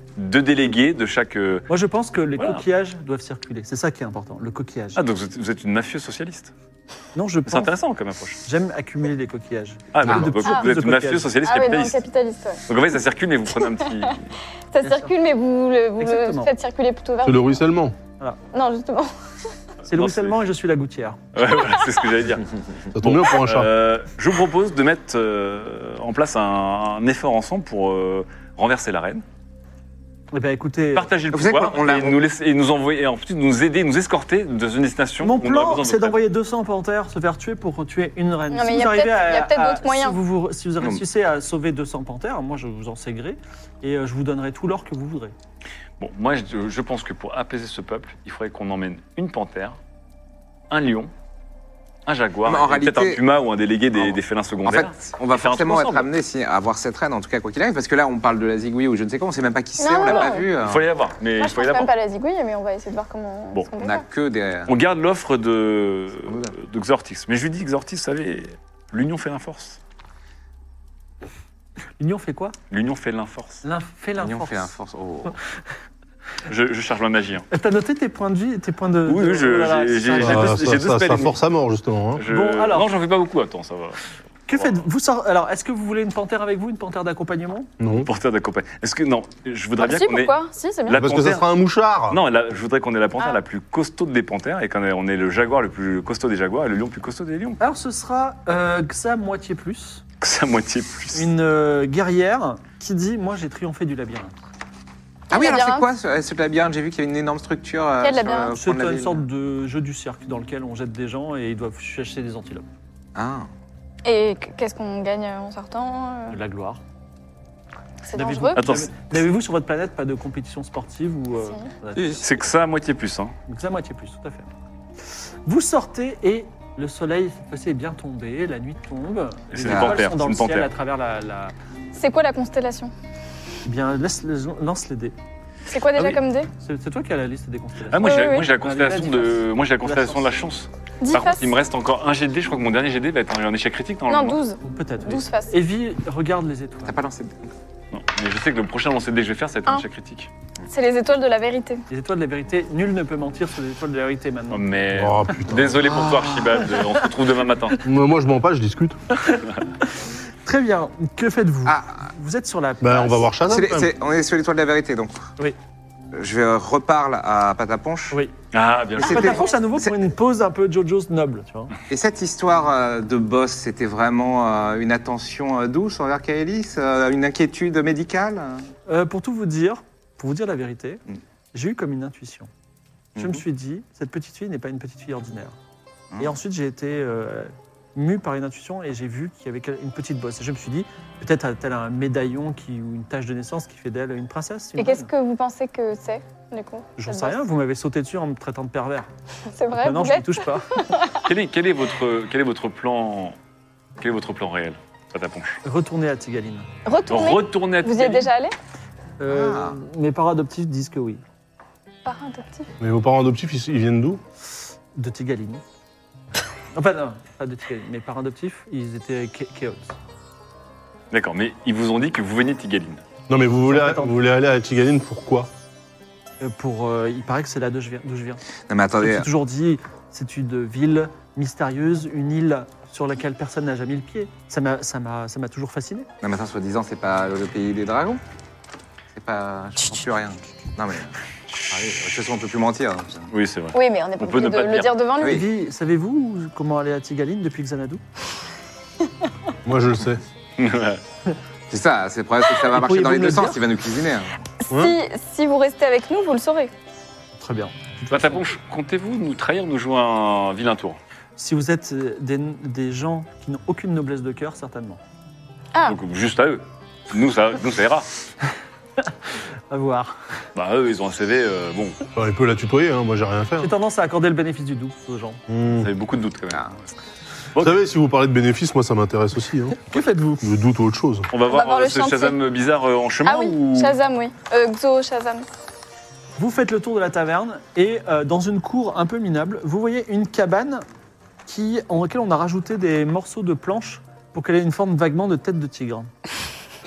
de délégués de chaque. euh, Moi, je pense que les Voilà. coquillages doivent circuler. C'est ça qui est important, le coquillage. Ah donc vous êtes, vous êtes une mafieuse socialiste. non, je C'est pense. intéressant comme approche. J'aime accumuler les coquillages. Ah, d'accord. de donc plus en vous plus êtes de une mafieuse coquillages. socialiste Ah oui, donc capitaliste. capitaliste, ouais. donc en fait ça circule mais vous prenez un petit. Ça Bien circule, mais vous le, vous le Exactement. faites circuler plutôt vers. C'est le ruissellement. Non, justement. C'est le Non, ruissellement et je suis la gouttière. Ouais, voilà, c'est ce que j'allais dire. Ça tombe bien pour un chat. Euh, je vous propose de mettre euh, en place un, un effort ensemble pour euh, renverser la reine, Eh bien, écoutez, partager le Vous savez pouvoir qu'on- on l'a- et nous laisser et nous envoyer et en plus nous aider, nous escorter dans une destination. mon où on aura besoin plan, de c'est votre aide. d'envoyer 200 panthères se faire tuer pour tuer une reine. Non, mais il y vous a arrivez peut-être- il y a à- peut-être à- d'autres moyens. Si vous, vous- si vous mais- réussissez à sauver 200 panthères, moi, je vous en ségrerai et euh, je vous donnerai tout l'or que vous voudrez. Bon, moi, je, je pense que pour apaiser ce peuple, il faudrait qu'on emmène une panthère, un lion, un jaguar, Mais en et peut-être réalité- un puma ou un délégué des, En- des félins En fait, secondaires. on va Et faire un truc forcément être ensemble. amené si- à voir cette reine, en tout cas, quoi qu'il arrive, parce que là, on parle de la zigouille ou je ne sais quoi, on sait même pas qui c'est, Non, on l'a non, pas non. vu. euh, il faut y avoir, mais Moi, il je faut y pense même avoir. pas à la zigouille, mais on va essayer de voir comment. Bon, ce qu'on peut On a faire. que des. On garde l'offre de, Voilà. de Xortix. Mais je lui dis, Xortix, vous savez, l'union fait l'inforce. L'union fait quoi L'union fait l'inforce. L'un fait la L'union fait un force. force. oh. Je, je charge ma magie. hein. Euh, T'as noté tes points de vie, tes points de. Oui, de- oui, je- oh là là, j'ai- c'est ça. j'ai- Ah, deux- ça, deux ça, spells ça et demi. force à mort justement. hein. Je- Bon, alors- Non, j'en fais pas beaucoup, attends, ça va. Que faites vous sort- Alors, est-ce que vous voulez une panthère avec vous, une panthère d'accompagnement Non. Panthère d'accompagnement. Est-ce que, non, je voudrais Ah, bien si, qu'on ait. pourquoi Si, c'est bien. La Parce que ça panthère- sera un mouchard. Non, la- je voudrais qu'on ait la panthère Ah. la plus costaude des panthères et qu'on ait, on ait le jaguar le plus costaud des jaguars et le lion le plus costaud des lions. Alors, ce sera euh, Xa moitié plus, Que ça moitié plus. une euh, guerrière qui dit Moi, j'ai triomphé du labyrinthe. Ah oui, Il y a alors bien c'est un- quoi ce, ce labyrinthe J'ai vu qu'il y avait une énorme structure. euh, Il y a de sur, labyrinthe. euh, au C'est fond de la une ville. sorte de jeu du cirque dans lequel on jette des gens et ils doivent chasser des antilopes. Ah. Et qu- qu'est-ce qu'on gagne en sortant euh De la gloire. C'est David, dangereux. Attends, N'avez- N'avez-vous sur votre planète pas de compétition sportive ou euh, c'est que ça à moitié plus. Hein. Donc la moitié plus, tout à fait. Vous sortez et le soleil cette fois-ci, est bien tombé, la nuit tombe. Et Les c'est une étoiles panthère, sont dans c'est le une ciel panthère. à travers la. la- C'est quoi la constellation Eh Bien, laisse les- lance les dés. C'est quoi déjà Ah oui. comme dé C'est c'est toi qui as la liste des constellations. Ah, moi, Ouais, j'ai, ouais, moi, j'ai la ouais. Ah, constellation mais là, de, moi j'ai la la constellation de la chance. chance. 10 Par faces contre, il me reste encore un GD. Je crois que mon dernier GD va être un un échec critique Non, normalement. 12. Peut-être. oui. 12 faces. Evie regarde les T'as étoiles. pas lancé de Non, mais je sais que le prochain lancer de dés que je vais faire, ça va être Un. un échec critique. C'est les étoiles de la vérité. Les étoiles de la vérité, nul ne peut mentir sur les étoiles de la vérité maintenant. Oh, mais. Oh putain. Désolé pour toi, Archibald. Ah. On se retrouve demain matin. Moi, moi, je mens pas, je discute. Très bien, que faites-vous Ah, Vous êtes sur la place. Bah, on va voir Shazam. c'est les- quand même. c'est- on est sur l'étoile de la vérité donc. Oui. Je vais, euh, reparle à Pataponche. Oui. Ah, bien sûr. C'était- T'approches à nouveau pour c'est- une pause un peu JoJo's noble, tu vois. Et cette histoire euh, de boss, c'était vraiment euh, une attention euh, douce envers Kaelis euh, Une inquiétude médicale Euh, pour tout vous dire, pour vous dire la vérité, Mm. j'ai eu comme une intuition. Je me Mhm. suis dit, cette petite fille n'est pas une petite fille ordinaire. Mhm. Et ensuite, j'ai été euh, mu par une intuition et j'ai vu qu'il y avait quel- une petite bosse. Et je me suis dit, peut-être a-t-elle un médaillon qui, ou une tache de naissance qui fait d'elle une princesse une Et qu'est-ce reine que vous pensez que c'est, du coup J'en cette sais rien, bosse vous m'avez sauté dessus en me traitant de pervers. C'est vrai Maintenant, vous je ne êtes touche pas. Quel est, quel est votre, quel est votre plan, quel est votre plan réel, Pataponche Retournez à Tigaline. Retournez. Retournez à Vous y êtes Tigali. déjà allé Euh, Ah. Mes parents adoptifs disent que oui. Par un tout petit. Mais vos parents adoptifs, ils, ils viennent d'où De Tigaline. enfin, non, pas de Tigaline. Mes parents adoptifs, ils étaient chaos. D'accord, mais ils vous ont dit que vous veniez de Tigaline. Non, mais vous voulez, Attends. vous voulez aller à Tigaline, pourquoi Pour, euh, il paraît que c'est là d'où je viens. d'où je viens. Non mais Je me attendez, suis toujours dit, c'est une ville mystérieuse, une île sur laquelle personne n'a jamais le pied. Ça m'a, ça m'a, ça m'a toujours fasciné. non mais attends, soi-disant c'est pas le pays des dragons C'est pas... je comprends plus rien. Non mais... Allez, de toute façon on peut plus mentir. Oui, c'est vrai. Oui, mais on n'est pas On peut obligé ne de pas le dire. dire devant lui. Oui. Evie, savez-vous comment aller à Tigaline depuis Xanadu Moi, je le sais. C'est ça, c'est le problème c'est que ça Et va marcher dans pourriez-vous les me le deux sens, dire il va nous cuisiner. hein. Si, si vous restez avec nous, vous le saurez. Très bien. Pataponche, comptez-vous nous trahir, nous jouer un vilain tour Si vous êtes euh, des, des gens qui n'ont aucune noblesse de cœur, certainement. Ah. Donc juste à eux. Nous, ça, nous, ça ira. À voir. Bah, eux, ils ont un CV, euh, bon, Enfin, il peut la tutoyer, hein, moi, j'ai rien fait. J'ai tendance à accorder le bénéfice du doute aux gens. vous avez beaucoup de doutes quand même. Ah. Vous savez, si vous parlez de bénéfices, moi, ça m'intéresse aussi. hein. Que faites-vous Le doute ou autre chose. On va voir, voir le euh, ce chantier. Shazam bizarre euh, en chemin Ah oui, ou... Shazam, oui. Euh, Xo, Shazam. Vous faites le tour de la taverne et euh, dans une cour un peu minable, vous voyez une cabane qui, en laquelle on a rajouté des morceaux de planches pour qu'elle ait une forme vaguement de tête de tigre.